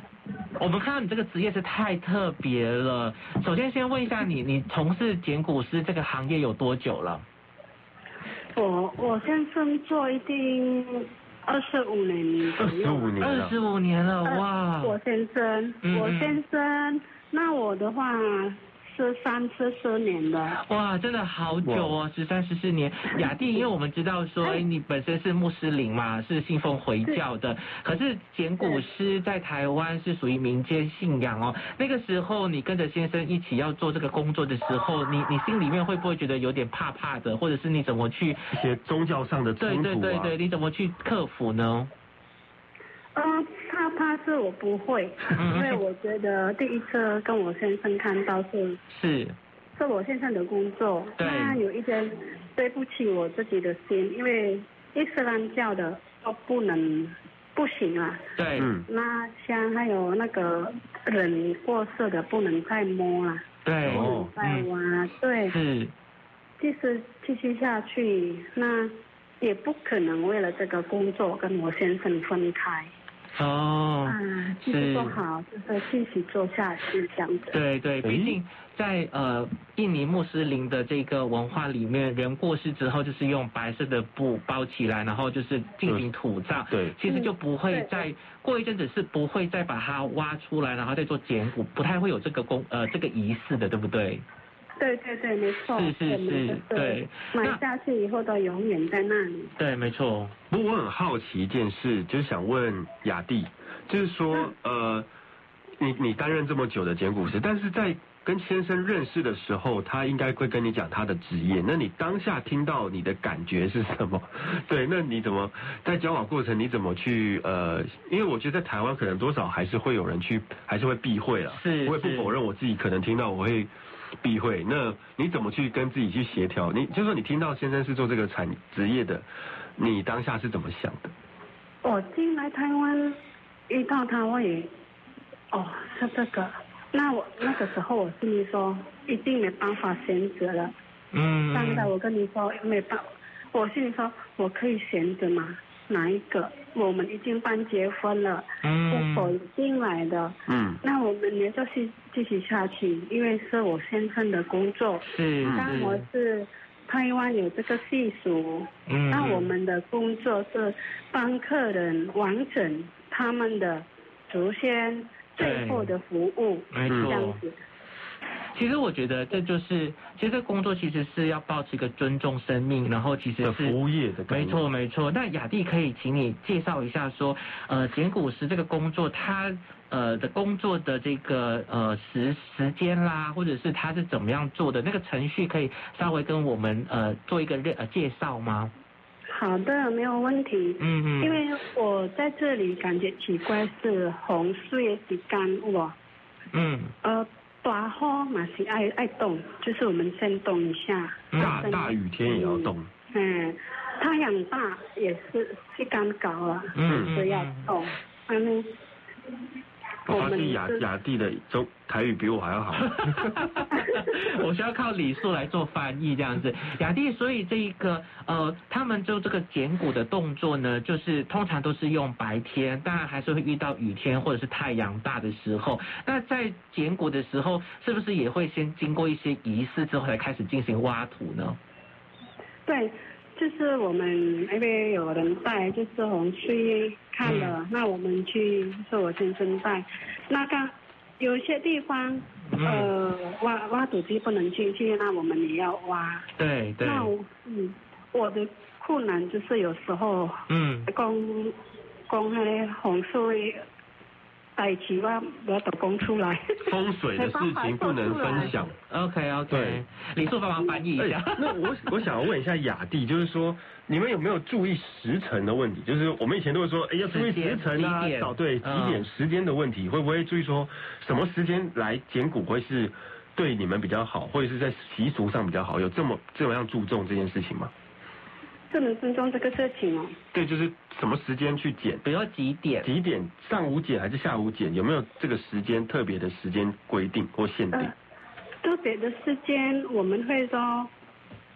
我们看到你这个职业是太特别了。首先，先问一下你，你从事剪骨师这个行业有多久了？我我先生做一定二十五年左右。呃25年二十五年了，哇！我先生，嗯我先生，那我的话是三四十年的。哇，真的好久哦，十三十四年。雅蒂，因为我们知道说，哎，你本身是穆斯林嘛，是信奉回教的，可是简古诗在台湾是属于民间信仰哦。那个时候你跟着先生一起要做这个工作的时候，你你心里面会不会觉得有点怕怕的，或者是你怎么去？一些宗教上的对冲突对啊，对对，你怎么去克服呢？呃，怕怕是我不会，嗯因为我觉得第一次跟我先生看到是嗯是，是我先生的工作，对那有一点对不起我自己的心，因为伊斯兰教的都不能不行啊。对，嗯，那像还有那个人过世的不能再摸啦，对，不能哦再嗯，挖，对，是，继续继续下去，那也不可能为了这个工作跟我先生分开，哦。啊，继续做好，就是继续做下去这样子，对对，毕竟在呃印尼穆斯林的这个文化里面，人过世之后就是用白色的布包起来，然后就是进行土葬。对其实就不会嗯对再过一阵子是不会再把它挖出来，然后再做简骨，不太会有这个工呃这个仪式的，对不对？对对对，没错，是是，我们就是对买下去以后都永远在那里。对，没错。不过我很好奇一件事，就是想问雅蒂，就是说嗯呃，你你担任这么久的简古师，但是在跟先生认识的时候，他应该会跟你讲他的职业，那你当下听到你的感觉是什么？ 对，那你怎么在交往过程你怎么去呃？因为我觉得在台湾可能多少还是会有人去，还是会避讳了。是我也不是否认我自己可能听到我会避讳。那你怎么去跟自己去协调？你就说你听到先生是做这个产职业的，你当下是怎么想的？我哦进来台湾遇到他，我也哦是这个。那我那个时候我心里说，一定没办法选择了。嗯，刚才我跟你说没办，我心里说我可以选择吗？哪一个？我们已经办结婚了，户嗯口也进来的，嗯，那我们也就是继续下去，因为是我先生的工作，是但我是是台湾有这个习俗，嗯那我们的工作是帮客人完整他们的祖先最后的服务，没这错。样子。其实我觉得这就是，其实这工作其实是要保持一个尊重生命，然后其实的是服务业的概没念错，没错。那雅蒂可以请你介绍一下说，呃，剪骨师这个工作，他呃的工作的这个呃时时间啦，或者是他是怎么样做的，那个程序可以稍微跟我们呃做一个认呃介绍吗？好的，没有问题。嗯嗯，因为我在这里感觉奇怪是红水的干我，嗯呃，大雨嘛是爱爱动，就是我们先动一下。嗯大大雨天也要动，嗯，太阳大也是是干搞了，嗯啊所以要嗯动。嗯，我我发们现雅是雅蒂的中台语比我还要好。 我需要靠礼数来做翻译这样子。雅蒂，所以这一个呃，他们就这个剪骨的动作呢，就是通常都是用白天，当然还是会遇到雨天或者是太阳大的时候。那在剪骨的时候，是不是也会先经过一些仪式之后才开始进行挖土呢？对，就是我们因为有人带，就是红去看了，嗯那我们去就是我先生带，那个有一些地方，嗯呃，挖挖土机不能进去，那我们也要挖。对对，那我嗯，我的困难就是有时候嗯讲讲那个红水代志，我我都讲出来。 风水的事情不能分享。 ，OK OK，对礼数帮忙翻译一哎下。那我我想要问一下雅蒂，就是说你们有没有注意时辰的问题？就是我们以前都会说，哎，要注意时辰时间啊几点，早对几嗯点时间的问题，会不会注意说什么时间来捡骨会是对你们比较好，或者是在习俗上比较好？有这么这么样注重这件事情吗？这能尊重这个事情哦。对，就是什么时间去剪， 比如说几点？几点上午剪还是下午剪，有没有这个时间特别的时间规定或限定呃？，特别的时间我们会说